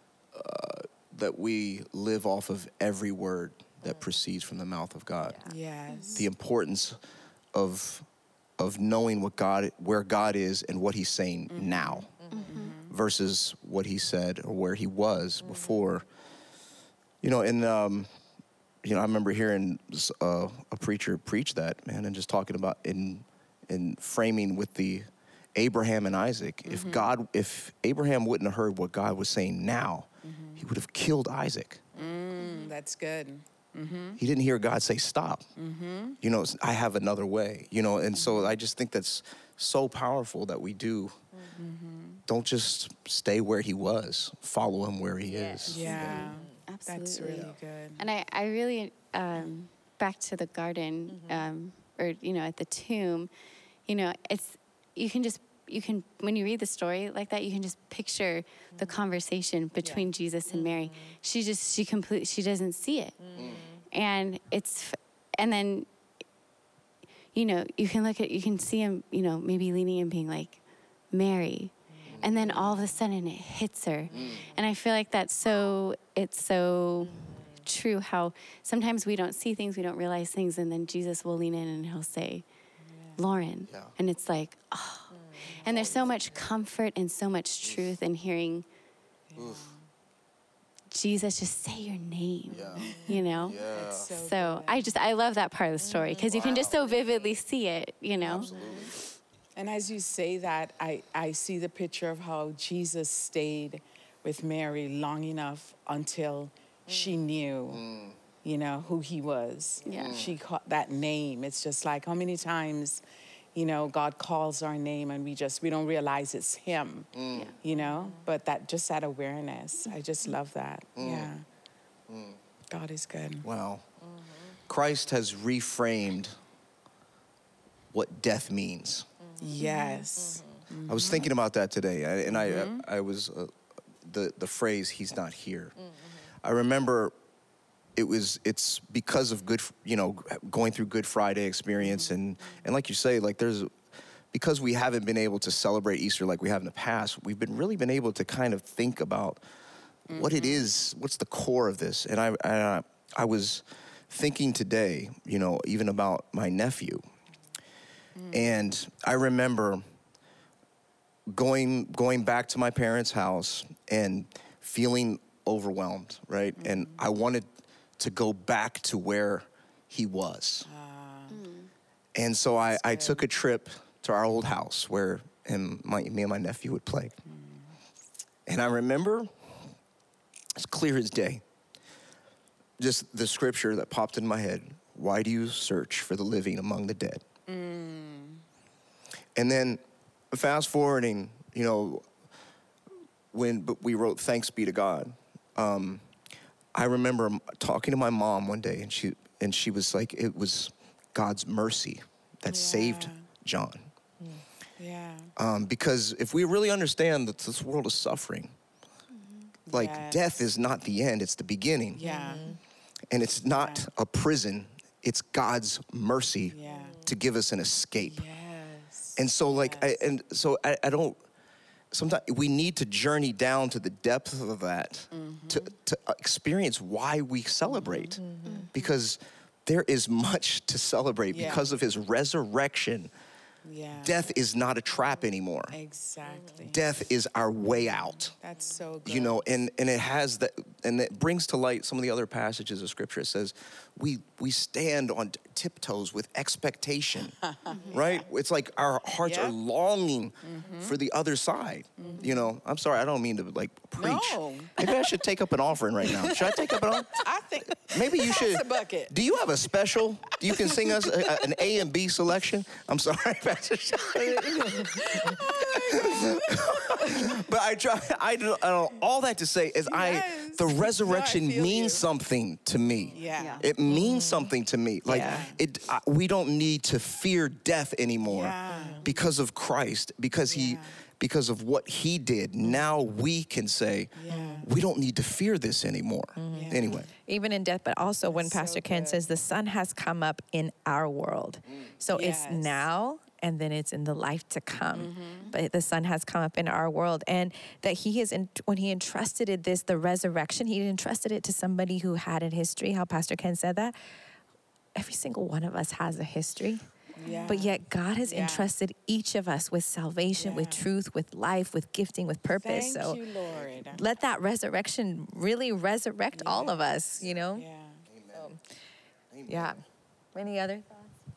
uh, that we live off of every word that proceeds from the mouth of God. Yes. The importance of of knowing what God where God is and what he's saying now versus what he said or where he was before. You know, and um, you know, I remember hearing uh, a preacher preach that, man, and just talking about in in framing with the Abraham and Isaac. If God, if Abraham wouldn't have heard what God was saying now, he would have killed Isaac. Mm, that's good. Mm-hmm. He didn't hear God say stop. Mm-hmm. You know, I have another way. You know, and so I just think that's so powerful that we do. Don't just stay where he was. Follow him where he is. Yeah. Absolutely. That's really good. And I, I really, um, back to the garden, um, or, you know, at the tomb, you know, it's, you can just, you can, when you read the story like that, you can just picture the conversation between Jesus and Mary. She just, she completely, she doesn't see it. And it's, and then, you know, you can look at, you can see him, you know, maybe leaning and being like, Mary. And then all of a sudden it hits her. And I feel like that's so, it's so true how sometimes we don't see things, we don't realize things, and then Jesus will lean in and he'll say, Lauren. And it's like, oh. And there's so much comfort and so much truth in hearing Jesus just say your name, you know? That's so So I just, I love that part of the story because you can just so vividly see it, you know? And as you say that, I, I see the picture of how Jesus stayed with Mary long enough until she mm. knew, mm. you know, who he was. Yeah. She caught that name. It's just like how many times, you know, God calls our name and we just, we don't realize it's him, mm. yeah. you know? But that, just that awareness, I just love that. Yeah. God is good. Wow. Mm-hmm. Christ has reframed what death means. Yes. Mm-hmm. I was thinking about that today, I- and I, uh, mm-hmm. I, was uh, the the phrase "He's not here." Mm-hmm. I remember it was it's because of good, you know, going through Good Friday experience, and and like you say, like there's because we haven't been able to celebrate Easter like we have in the past. We've been really been able to kind of think about what it is, what's the core of this, and I I, I was thinking today, you know, even about my nephew. And I remember going going back to my parents' house and feeling overwhelmed, right? Mm-hmm. And I wanted to go back to where he was. Ah. Mm. And so I, I took a trip to our old house where him, my, me and my nephew would play. Mm. And I remember, it's clear as day, just the scripture that popped in my head. Why do you search for the living among the dead? Mm. And then fast forwarding, you know, when we wrote "Thanks be to God," um, I remember talking to my mom one day, and she and she was like, "It was God's mercy that saved John." Yeah. Um, because if we really understand that this world is suffering, like Yes. death is not the end; it's the beginning. Yeah. And it's not a prison; it's God's mercy Yeah. to give us an escape. And so, like, I, and so I, I don't. Sometimes we need to journey down to the depth of that mm-hmm. to to uh, experience why we celebrate, mm-hmm. Mm-hmm. because there is much to celebrate Yeah. because of His resurrection. Yeah. Death is not a trap anymore. Exactly. Death is our way out. That's so good. You know, and and it has that, and it brings to light some of the other passages of Scripture. It says, we we stand on tiptoes with expectation, right? It's like our hearts are longing Mm-hmm. for the other side. You know, I'm sorry, I don't mean to like preach. No. Maybe I should take up an offering right now. Should I take up an offering? I think Maybe you should. bucket. Do you have a special? You can sing us a, a- an A and B selection. I'm sorry, Pastor. but I try. I do. I don't, all that to say is, I the resurrection means something to me. Yeah. It means something to me. Like it. I, we don't need to fear death anymore yeah. because of Christ. Because he. Because of what he did, now we can say, we don't need to fear this anymore. Anyway. even in death, but also when Pastor Ken says the sun has come up in our world. So it's now and then it's in the life to come. Mm-hmm. But the sun has come up in our world. And that he is, in, when he entrusted it this, the resurrection, he entrusted it to somebody who had a history, how Pastor Ken said that. Every single one of us has a history. But yet, God has entrusted each of us with salvation, with truth, with life, with gifting, with purpose. Thank so you, Lord. let that resurrection really resurrect all of us, you know? Yeah. yeah. Any other